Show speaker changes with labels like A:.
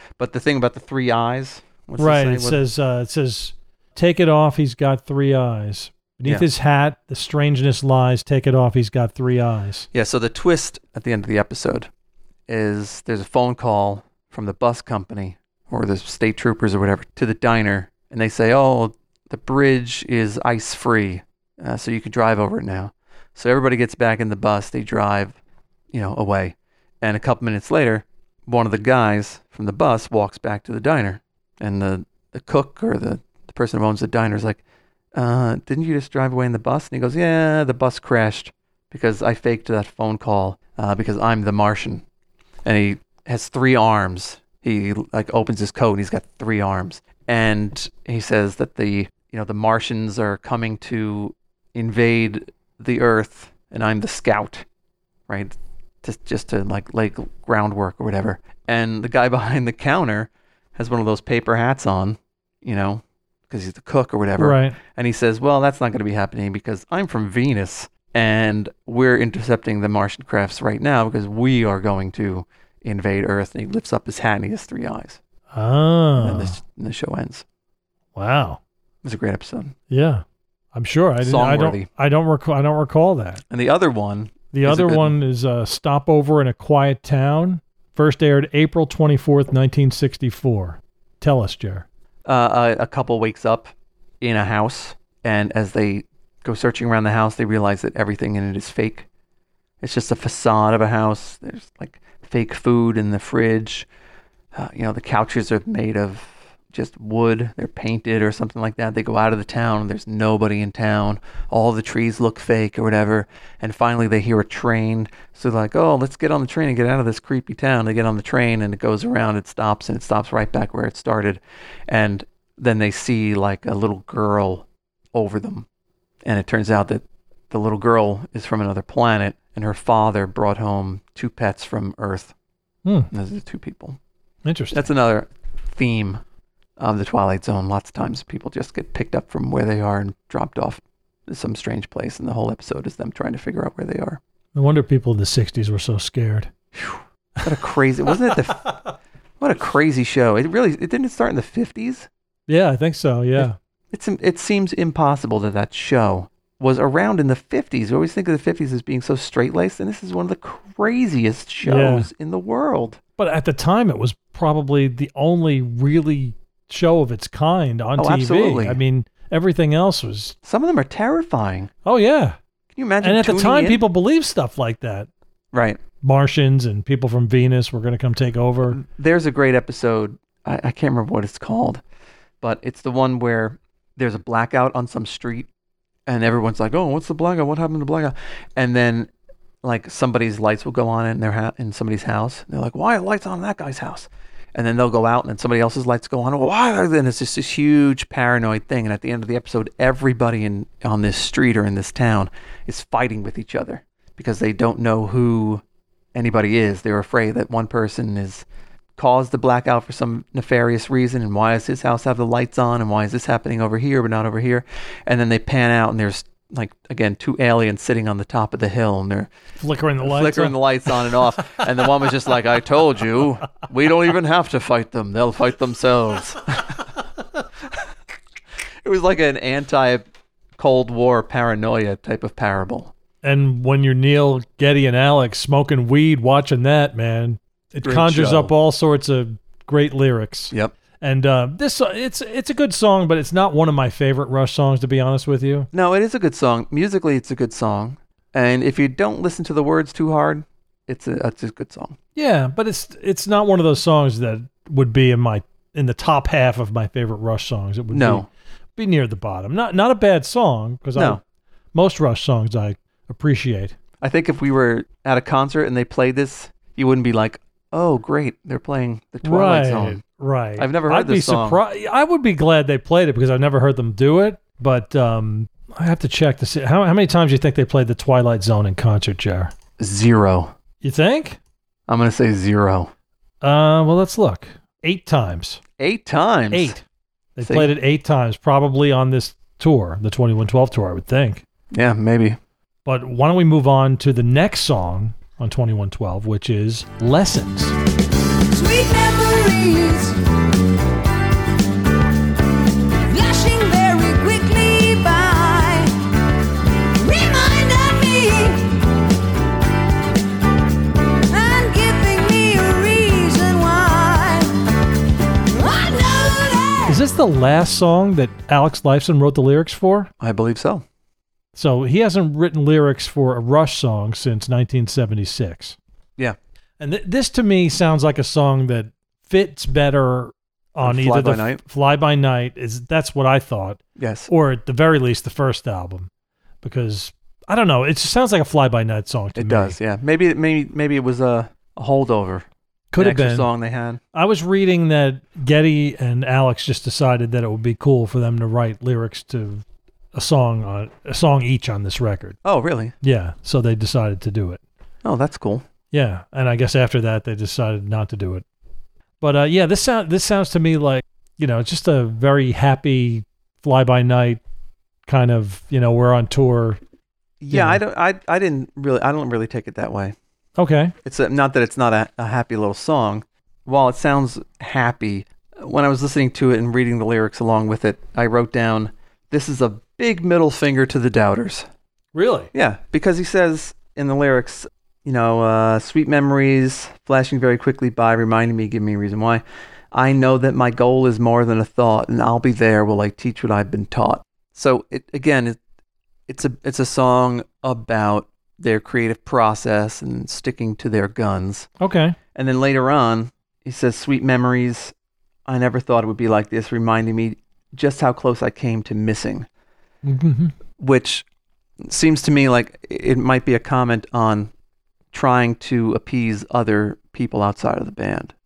A: But the thing about the three eyes, what's it
B: right.
A: say?
B: It,
A: What-
B: says uh, it says take it off. He's got three eyes. Beneath
A: Yeah.
B: his hat, the strangeness lies. Take it off. He's got three eyes.
A: yeah, so the twist at the end of the episode is there's a phone call from the bus company or the state troopers or whatever to the diner, and they say, "Oh, the bridge is ice free, uh, so you can drive over it now." So everybody gets back in the bus. They drive, you know, away, and a couple minutes later, one of the guys from the bus walks back to the diner, and the the cook or the, the person who owns the diner is like, uh, "Didn't you just drive away in the bus?" And he goes, "Yeah, the bus crashed." because I faked that phone call uh, because I'm the Martian. And he has three arms. He like opens his coat and he's got three arms. And he says that the you know the Martians are coming to invade the Earth, and I'm the scout, right? Just just to like lay groundwork or whatever. And the guy behind the counter has one of those paper hats on, you know, because he's the cook or whatever.
B: Right.
A: And he says, Well, that's not going to be happening because I'm from Venus and we're intercepting the Martian crafts right now because we are going to invade Earth. And he lifts up his hat and he has three eyes. And,
B: Oh,
A: this, and the show ends.
B: wow.
A: It's a great episode.
B: Yeah, I'm sure. I, didn't, I
A: Songworthy.
B: don't. I don't recall. I don't recall that.
A: And the other one,
B: The
A: Is a
B: other
A: good
B: one is uh, Stopover in a Quiet Town. First aired April 24th, 1964. Tell us, Jer.
A: uh, a, a couple wakes up in a house, and as they go searching around the house, they realize that everything in it is fake. It's just a facade of a house. There's like fake food in the fridge. Uh, you know, the couches are made of just wood. They're painted or something like that. They go out of the town. and There's nobody in town. All the trees look fake or whatever. And finally, they hear a train. So they're like, oh, let's get on the train and get out of this creepy town. They get on the train and it goes around. It stops and it stops right back where it started. And then they see like a little girl over them. And it turns out that the little girl is from another planet and her father brought home two pets from Earth.
B: Hmm,
A: And those are the two people.
B: interesting.
A: That's another theme of the Twilight Zone. Lots of times people just get picked up from where they are and dropped off to some strange place, and the whole episode is them trying to figure out where they are.
B: no wonder people in the 60s were so scared.
A: What a crazy! wasn't it the? What a crazy show! It really it didn't start in the fifties.
B: Yeah, I think so. Yeah.
A: It's it seems impossible that that show was around in the fifties. We always think of the fifties as being so straight laced, and this is one of the craziest shows in the world.
B: But at the time, it was probably the only really show of its kind on
A: Oh,
B: TV.
A: absolutely.
B: I mean, everything else was,
A: Some of them are terrifying.
B: oh, yeah.
A: Can you imagine?
B: And at the
A: tuning
B: time,
A: in?
B: people believed stuff like that.
A: right.
B: Martians and people from Venus were going to come take over.
A: there's a great episode. I, I can't remember what it's called, but it's the one where there's a blackout on some street, and everyone's like, "Oh, what's the blackout? What happened to the blackout?" And then, like, somebody's lights will go on in their ha- in somebody's house. And they're like, "Why are lights on in that guy's house?" And then they'll go out, and then somebody else's lights go on. Why? are they-" And it's just this huge paranoid thing. And at the end of the episode, everybody in on this street or in this town is fighting with each other because they don't know who anybody is. They're afraid that one person is caused the blackout for some nefarious reason and why does his house have the lights on and why is this happening over here but not over here and then they pan out and there's like again two aliens sitting on the top of the hill and they're
B: Flickering the lights.
A: flickering
B: on.
A: the lights on and off and the one was just like i told you we don't even have to fight them they'll fight themselves it was like an anti cold war paranoia type of parable
B: And when you're Neil, Getty, and Alex smoking weed, watching that, man, it
A: Great
B: conjures
A: show.
B: up all sorts of great lyrics.
A: yep
B: And uh, this, so- it's it's a good song, but it's not one of my favorite Rush songs, to be honest with you.
A: No, it is a good song. Musically, it's a good song. And if you don't listen to the words too hard, it's a, it's a good song.
B: Yeah, but it's it's not one of those songs that would be in my in the top half of my favorite Rush songs. It would
A: No.
B: be, be near the bottom. Not not a bad song because
A: No.
B: most Rush songs I appreciate.
A: I think if we were at a concert and they played this, you wouldn't be like, oh, great, they're playing the Twilight
B: right,
A: Zone.
B: Right.
A: I've never heard
B: I'd be
A: this song.
B: surprised. I would be glad they played it because I've never heard them do it. But um, I have to check to see how, how many times you think they played the Twilight Zone in concert, Jar.
A: Zero.
B: You think?
A: I'm going to say zero.
B: Uh, well, let's look. Eight times.
A: Eight times.
B: Eight. They
A: See?
B: played it eight times, probably on this tour, the 2112 tour, I would think.
A: Yeah, maybe.
B: But why don't we move on to the next song on 2112, which is Lessons.
C: Sweet memories flashing very quickly by. Reminded me and giving me a reason why
B: Is this the last song that Alex Lifeson wrote the lyrics for?
A: I believe so.
B: So he hasn't written lyrics for a Rush song since 1976.
A: Yeah.
B: And th- this to me sounds like a song that fits better on
A: Fly
B: either
A: By
B: the
A: Night?
B: Fly By Night is that's what I thought
A: Yes.
B: or at the very least the first album because I don't know, it just sounds like a Fly By Night song to
A: It
B: me.
A: does. Yeah. Maybe maybe maybe it was a, a holdover.
B: Could
A: An
B: have
A: extra
B: been.
A: song they had.
B: I was reading that Getty and Alex just decided that it would be cool for them to write lyrics to a song on a song each on this record.
A: Oh, really?
B: Yeah, so they decided to do it.
A: Oh, that's cool.
B: Yeah, and I guess after that they decided not to do it. But uh, yeah, this sound this sounds to me like you know just a very happy fly by night kind of you know we're on tour.
A: Yeah,
B: Yeah.
A: I don't. I I didn't really. I don't really take it that way.
B: Okay,
A: It's a, not that it's not a, a happy little song. While it sounds happy, when I was listening to it and reading the lyrics along with it, I wrote down, "This is a big middle finger to the doubters."
B: really?
A: Yeah, because he says in the lyrics, you know, uh, sweet memories flashing very quickly by, reminding me, giving me a reason why. I know that my goal is more than a thought, and I'll be there. Will I teach what I've been taught? So it again, it, it's a it's a song about their creative process and sticking to their guns.
B: Okay,
A: And then later on, he says, "Sweet memories. I never thought it would be like this, reminding me just how close I came to missing."
B: Mhm.
A: which seems to me like it might be a comment on trying to appease other people outside of the band.